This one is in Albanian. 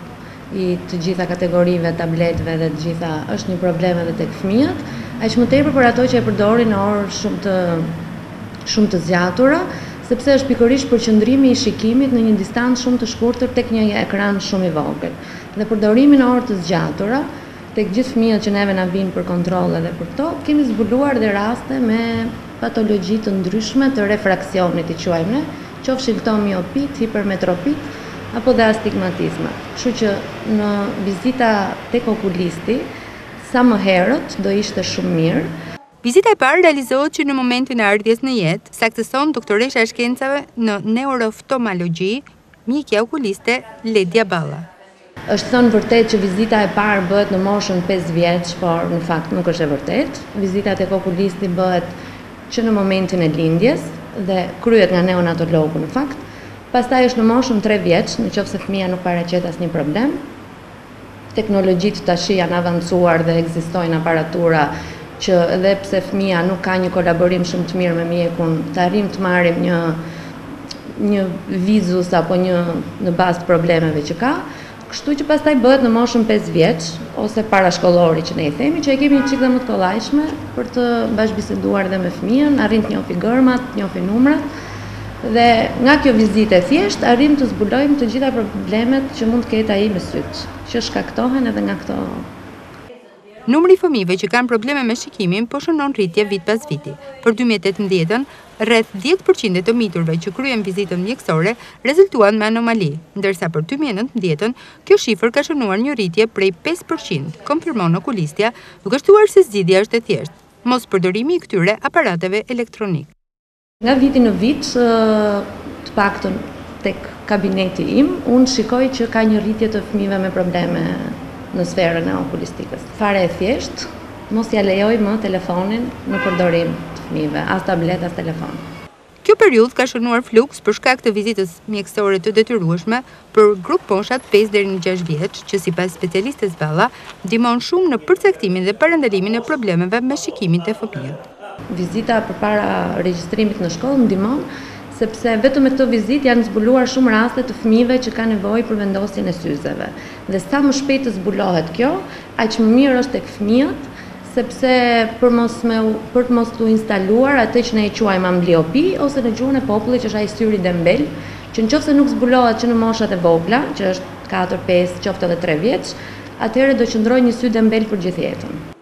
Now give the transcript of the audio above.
i të gjitha kategorive, tabletëve dhe të gjitha është një problem edhe tek fëmijët, aq më tepër për ato që e përdorin në orë shumë të shumë të zgjatura, sepse është pikërisht përqendrimi i shikimit në një distancë shumë të shkurtër tek një ekran shumë i vogël. Dhe përdorimi në orë të zgjatura Tek gjithë fëmijët që neve na vijnë për kontrolle dhe për to, kemi zbuluar dhe raste me patologji të ndryshme të refraksionit, i quajmë ne, qofshin këto miopitë, hipermetropitë apo dhe astigmatizma. Kështu që një vizitë tek okulisti, sa më herët, do ishte shumë mirë. Vizita e parë realizohet që në momentin e ardhjes në jetë, saktëson doktoresha e shkencave në neurooftalmologji, Mjekja okuliste Ledja Balla. Është thënë vërtet që vizita e parë bëhet në moshën pesë vjeç, por në fakt nuk është e vërtetë. Vizita tek okulisti bëhet që në momentin e lindjes dhe kryhet nga neonatologu në fakt. Pastaj është në moshën tre vjeç, në qoftë se fëmija nuk paraqet asnjë problem. Teknologjitë tashi janë avancuar dhe ekzistojnë aparatura që edhe pse fëmija nuk ka një kolaborim shumë të mirë me mjekun, të arrijmë të marrim një një vizus apo një në bazë të problemeve që ka, kështu që pastaj bëhet në moshën pesë vjeç ose parashkollori që ne i themi, që e kemi një çik dhe më të kollajshme për të bashkëbiseduar dhe me fëmijën, arrin të njohë gërmat, të njohë numrat. Dhe nga kjo vizitë e thjeshtë arrijmë të zbulojmë të gjitha problemet që mund të ketë ai me sytë, që shkaktohen edhe nga këto. Numri i fëmijëve që kanë probleme me shikimin po shënon rritje vit pas viti. Për dy mijë e tetëmbëdhjetën, rreth dhjetë për qind e të miturve që kryen vizitën mjekësore rezultuan me anomali, ndërsa për dy mijë e nëntëmbëdhjetën kjo shifër ka shënuar një rritje prej pesë për qind, konfirmon okulistja, duke shtuar se zgjidhja është e thjeshtë, mospërdorimi i këtyre aparateve elektronikë. Nga viti në vit, të paktën tek kabineti im, unë shikoj që ka një rritje të fëmijëve me probleme në sferën e okulistikës. Fare e thjeshtë, mos ia lejojmë telefonin në përdorim të fëmijëve, as tablet, as telefon. Kjo periudhë ka shënuar fluks për shkak të vizitës mjekësore të detyrueshme, për grupmoshat pesë deri në gjashtë vjeç, që sipas specialistes Balla, ndihmon shumë në përcaktimin dhe parandalimin e problemeve me shikimin te fëmijët. Vizita përpara regjistrimit në shkollë ndihmon, sepse vetëm me këtë vizitë janë zbuluar shumë raste të fëmijëve që kanë nevojë për vendosjen e syzeve. Dhe sa më shpejt të zbulohet kjo, aq më mirë është tek fëmijët, Sepse për mos me u për të mos t'u instaluar atë që ne e quajmë ambliopi ose në gjuhën e popullit që është ai syri dembel që në qoftë se nuk zbulohet që në moshat e vogla që është katër pesë qoftë edhe tre vjeç atëherë do qëndrojë një sy dembel për gjithë jetën.